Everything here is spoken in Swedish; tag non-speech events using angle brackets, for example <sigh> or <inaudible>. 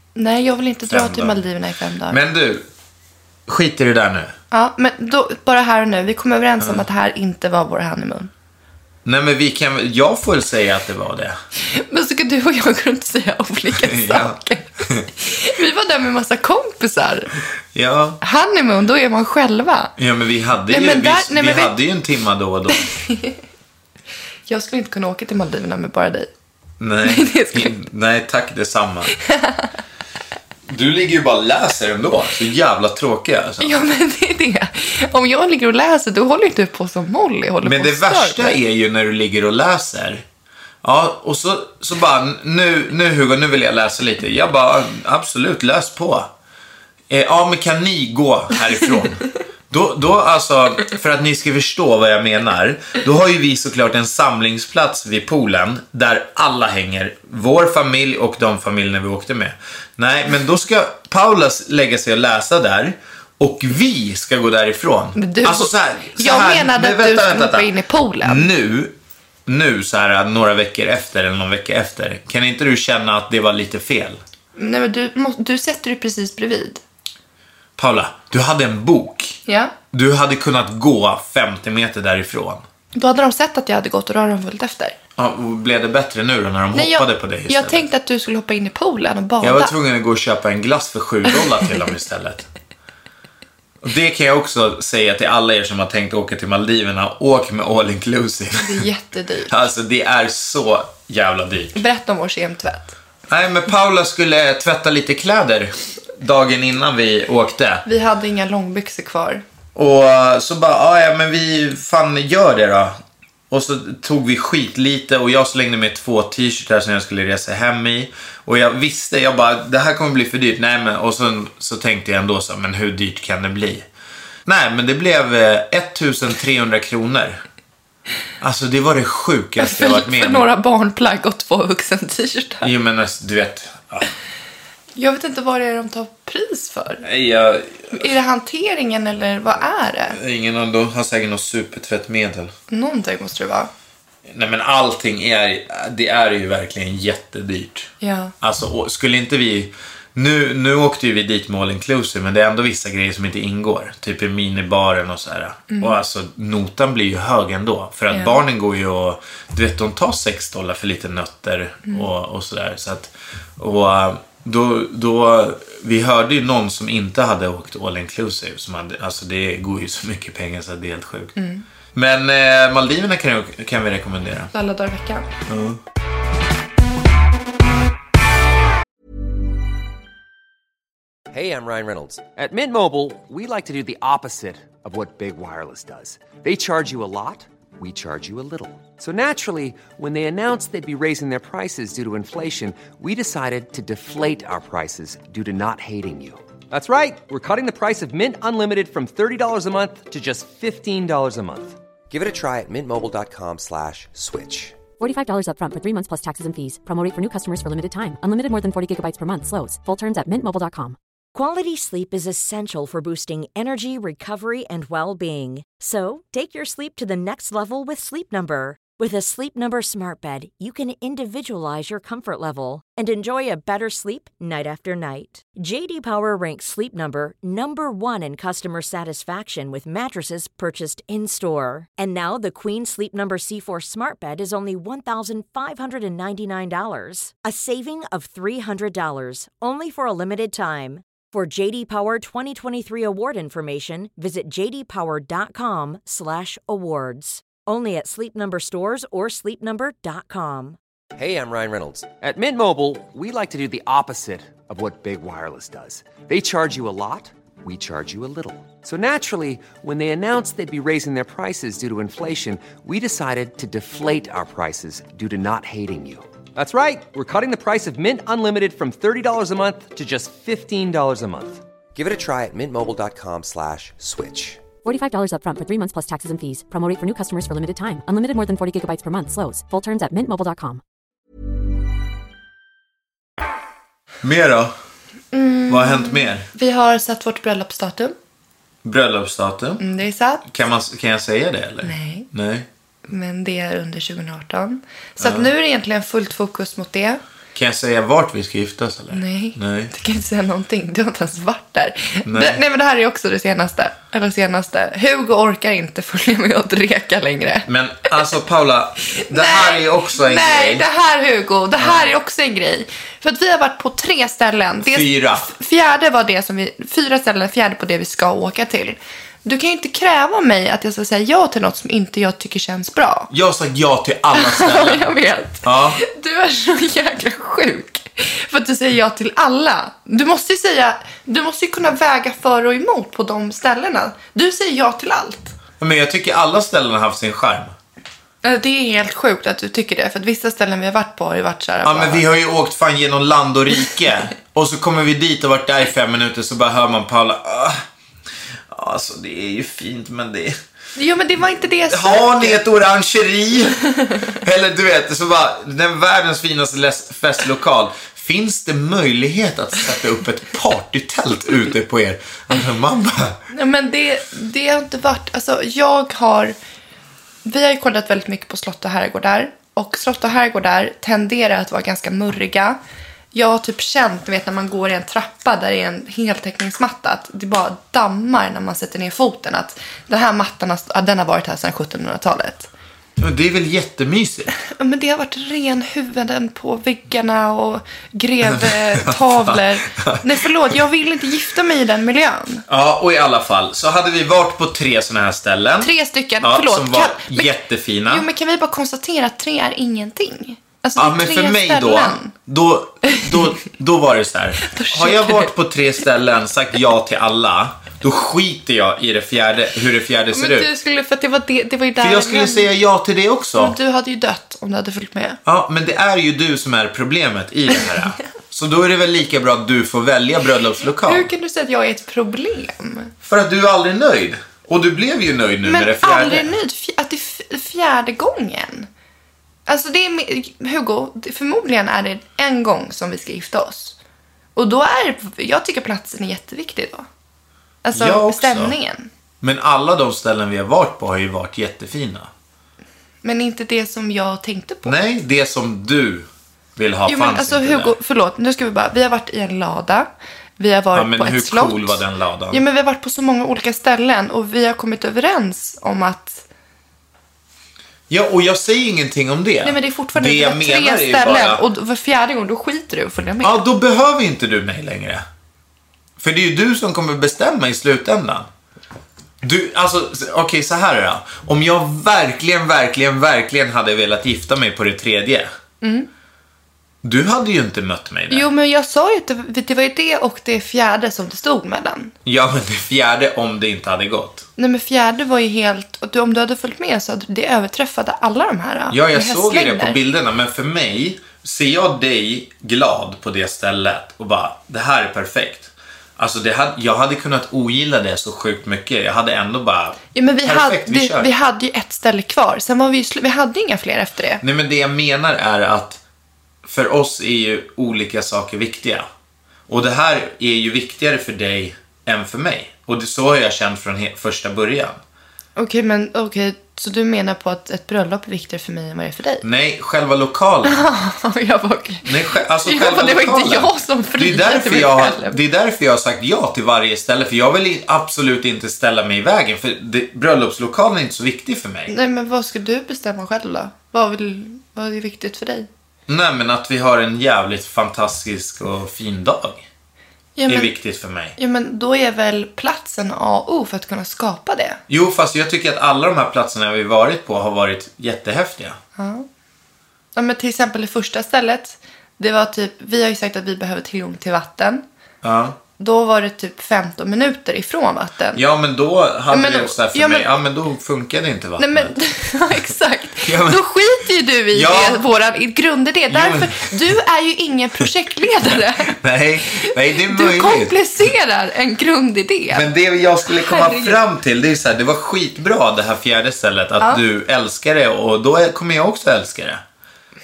Nej, jag vill inte dra Fem till dagar. Maldiverna i fem dagar. Men du, skit i det där nu. Ja, men då, bara här och nu, vi kom överens om att det här inte var vår honeymoon. Nej men vi kan Jag får väl säga att det var det. Men så kan du och jag går runt och säger <laughs> olika Ja. saker. Vi var där med massa kompisar. Ja. Honeymoon, då är man själva. Ja, men vi hade Nej, ju, men där- vi, nej, men vi vi- hade ju en timma då och då. Jag skulle inte kunna åka till Maldiverna med bara dig. Nej, <laughs> det ska jag in- nej tack detsamma. Du ligger ju bara och läser ändå. Så jävla tråkiga alltså. Ja, men det är det. Om jag ligger och läser, då håller inte du på som Molly håller Men på det och stör värsta mig. är ju när du ligger och läser. Ja, och så, så bara, nu, nu Hugo, nu vill jag läsa lite. Jag bara, absolut, läs på. Eh, ja, men kan ni gå härifrån? <laughs> Då, då alltså, för att ni ska förstå vad jag menar, då har ju vi såklart en samlingsplats vid poolen där alla hänger. Vår familj och de familjerna vi åkte med. Nej, men då ska Paulas lägga sig och läsa där och vi ska gå därifrån. Men du- alltså så här, så Jag här, menade men att du skulle hoppa in i poolen. Nu, nu så här några veckor efter eller någon vecka efter, kan inte du känna att det var lite fel? Nej, men du, må- du sätter dig precis bredvid. Paula, du hade en bok. Ja. Du hade kunnat gå 50 meter därifrån. Då hade de sett att jag hade gått och då hade de följt efter. Ja, och blev det bättre nu då när de jag, hoppade på dig istället? jag tänkte att du skulle hoppa in i poolen och bada. jag var tvungen att gå och köpa en glass för 7 dollar till dem istället. Och det kan jag också säga till alla er som har tänkt åka till Maldiverna. Åk med all <laughs> inclusive. Det är jättedyrt. Alltså det är så jävla dyrt. Berätta om vår kemtvätt. Nej, men Paula skulle tvätta lite kläder dagen innan vi åkte. Vi hade inga långbyxor kvar. Och så bara, "Ah, ja men vi fan gör det då. Och så tog vi skit lite och jag slängde med två t-shirtar som jag skulle resa hem i. Och jag visste, jag bara, det här kommer bli för dyrt. Nej men, och så, så tänkte jag ändå så, men hur dyrt kan det bli? Nej men det blev eh, 1300 kronor. Alltså det var det sjukaste jag För, <laughs> varit med för om. några barnplagg och två vuxen-t-shirtar. Jo men alltså, du vet. Ja, Jag vet inte vad det är de tar pris för. Nej, jag, Är det hanteringen eller vad är det? ingen av dem har säkert något supertvättmedel. Någonting måste det vara. Nej men allting är, det är ju verkligen jättedyrt. Ja. Alltså, och skulle inte vi... Nu, nu åkte ju vi dit med all inclusive, men det är ändå vissa grejer som inte ingår. Typ i minibaren och så här. Och alltså, notan blir ju hög ändå. För att Ja. barnen går ju och... Du vet, de tar 6 dollar för lite nötter och, och sådär. Så att, och äh, då, då... Vi hörde ju någon som inte hade åkt all inclusive. Som hade, alltså, det går ju så mycket pengar så att det är helt sjukt. Men eh, Maldiverna kan, jag- kan vi rekommendera. Alla dagar i veckan. Hey, I'm Ryan Reynolds. At Mint Mobile, we like to do the opposite of what Big Wireless does. They charge you a lot, we charge you a little. So naturally, when they announced they'd be raising their prices due to inflation, we decided to deflate our prices due to not hating you. That's right. We're cutting the price of Mint Unlimited from $30 a month to just $15 a month. Give it a try at mintmobile.com slash switch. $45 upfront for three months plus taxes and fees. Promo rate for new customers for limited time. Unlimited more than 40 gigabytes per month. Slows. Full terms at mintmobile.com. Quality sleep is essential for boosting energy, recovery, and well being. So, take your sleep to the next level with Sleep Number. With a Sleep Number smart bed, you can individualize your comfort level and enjoy a better sleep night after night. JD Power ranks Sleep Number number one in customer satisfaction with mattresses purchased in store. And now, the Queen Sleep Number C4 smart bed is only $1,599, a saving of $300 only for a limited time. For JD Power 2023 award information, visit jdpower.com/awards. Only at Sleep Number stores or sleepnumber.com. Hey, I'm Ryan Reynolds. At Mint Mobile, we like to do the opposite of what Big Wireless does. They charge you a lot, we charge you a little. So naturally, when they announced they'd be raising their prices due to inflation, we decided to deflate our prices due to not hating you. That's right. We're cutting the price of Mint Unlimited from $30 a month to just $15 a month. Give it a try at mintmobile.com slash switch. $45 upfront for three months plus taxes and fees. Promo rate for new customers for limited time. Unlimited more than 40 gigabytes per month. Slows. Full terms at mintmobile.com. Mer då? Vad har hänt mer? Vi har satt vårt bröllopsdatum. Bröllopsdatum? Mm, det är satt. Kan, man, kan jag säga det eller? Nej. Nej. Men det är under 2018. Så att nu är det egentligen fullt fokus mot det. Kan jag säga vart vi ska giftas eller? Nej. Nej. Du kan inte säga någonting. Du har inte ens varit där. Nej. Det, nej men det här är också det senaste. eller senaste. Hugo orkar inte följa med och dreka längre. Men alltså Paula, det här är ju också en Nej, grej. det här Hugo, det här är också en grej. För att vi har varit på tre ställen. Det- Fyra. f- Fjärde var det som vi, fyra ställen, fjärde på det vi ska åka till. Du kan ju inte kräva av mig att jag ska säga ja till något som inte jag tycker känns bra. Jag har sagt ja till alla <laughs> ställen. jag vet. Ja. Du är så jäkla sjuk. För att du säger ja till alla. Du måste ju säga, du måste ju kunna väga för och emot på de ställena. Du säger ja till allt. Men jag tycker alla ställen har haft sin skärm. Nej, Alltså, Det är helt sjukt att du tycker det. För att vissa ställen vi har varit på har ju varit så här. Ja bara- men vi har ju åkt fan genom land och <laughs> rike. Och så kommer vi dit och varit där i fem minuter så bara hör man Paula. "Ah, Alltså det är ju fint men det... Jo, men det var inte det jag Har ni sökte. ett orangeri? <laughs> Eller du vet, så bara, den världens finaste les- festlokal. Finns det möjlighet att sätta upp ett partytält ute på er? Alltså, mamma. Nej, men det, det har inte varit... Alltså, jag har... Vi har ju kollat väldigt mycket på slott och herrgårdar. Och slott och herrgårdar tenderar att vara ganska murriga. Jag har typ känt, du vet när man går i en trappa där det är en heltäckningsmatta, att det bara dammar när man sätter ner foten. Att den här mattan har, ja, den har varit här sedan 1700-talet. Men Det är väl jättemysigt? Ja, Men det har varit renhuvuden på väggarna och grevtavlor. Nej, förlåt, jag vill inte gifta mig i den miljön. Ja, och i alla fall så hade vi varit på tre sådana här ställen. Tre stycken, ja, förlåt. Som var Kan- men- jättefina. Jo, men kan vi bara konstatera att tre är ingenting? Alltså, det Ja, är men tre för mig då, ställen. då, då, då var det så <laughs> här. Har jag varit på tre ställen, sagt ja till alla, då skiter jag i det fjärde, hur det fjärde ser Men du ut. skulle, för att det var, det, det var ju där... För jag skulle vände. säga ja till det Men också. du hade ju dött om du hade följt med. Ja, men det är ju du som är problemet i det här. <laughs> Så då är det väl lika bra att du får välja bröllopslokal. Hur kan du säga att jag är ett problem? För att du är aldrig nöjd. Och du blev ju nöjd nu med det men fjärde. aldrig nöjd. Fj- Att det är f- fjärde gången. Alltså det är, mi- Hugo, det- förmodligen är det en gång som vi ska gifta oss. Och då är jag tycker platsen är jätteviktig då. Alltså Jag också. stämningen. Men alla de ställen vi har varit på har ju varit jättefina. Men inte det som jag tänkte på. Nej, det som du vill ha jo, fanns men alltså inte Hugo, där. förlåt, nu ska vi bara, vi har varit i en lada. Vi har varit Ja, men på hur ett slott. cool var den ladan? Ja, men vi har varit på så många olika ställen och vi har kommit överens om att Ja, och jag säger ingenting om det. Nej men det är fortfarande det det jag tre menar är ju ställen bara- och då- för fjärde gången då skiter du och följer med. Ja, då behöver inte du mig längre. För det är ju du som kommer bestämma i slutändan. Du, alltså, s- okej så här då. Om jag verkligen, verkligen, verkligen hade velat gifta mig på det tredje. Du hade ju inte mött mig där. Jo, men jag sa ju att det, det var ju det och det fjärde som det stod mellan. Ja, men det fjärde om det inte hade gått. Nej, men fjärde var ju helt... och Du, om du hade följt med så hade det överträffade alla de här. eh, Ja, med jag såg ju det på hästlängder. bilderna, men för mig, ser jag dig glad på det stället och bara, det här är perfekt. Alltså, det hade, jag hade kunnat ogilla det så sjukt mycket. Jag hade ändå bara, Ja, men vi, hade, perfekt, vi vi, kör. vi hade ju ett ställe kvar. Sen var vi ju slu- Vi hade inga fler efter det. Nej, men det jag menar är att för oss är ju olika saker viktiga. Och det här är ju viktigare för dig än för mig. Och det, så har jag känt från he- första början. Okej, men okej. så du menar på att ett bröllop är viktigare för mig än vad det är för dig? Nej, själva lokalen. jag bara, okej. Mm. Nej, sj- alltså <laughs> Ja, själva men det var inte lokalen. jag som det är, friade till därför mig jag, har- själv. det är därför jag har sagt ja till varje ställe, för jag vill i- absolut inte ställa mig i vägen. För det, bröllopslokalen är inte så viktig för mig. Nej, men vad ska du bestämma själv då? Vad, vill, vad är viktigt för dig? Nej, men att vi har en jävligt fantastisk och fin dag Ja, är men, viktigt för mig. ja, men då är väl platsen A och O för att kunna skapa det? Jo, fast jag tycker att alla de här platserna vi varit på har varit jättehäftiga. Ja, men till exempel det första stället. Det var typ, vi har ju sagt att vi behöver tillgång till vatten. Ja, Då var det typ 15 minuter ifrån vatten. ja men då hade Ja, men det då- så här för ja, mig, men- ja men då funkade inte Nej vattnet. men, <laughs> ja, exakt. Ja, men- Då skiter ju du i Ja. det, våran grundidé. Därför, du är ju ingen projektledare. <laughs> nej, nej, det är Du möjligt. komplicerar en grundidé. Men det jag skulle komma Herregud. fram till, det är så här, det var skitbra det här fjärde stället, att Ja. du älskar det och då är- kommer jag också älska det.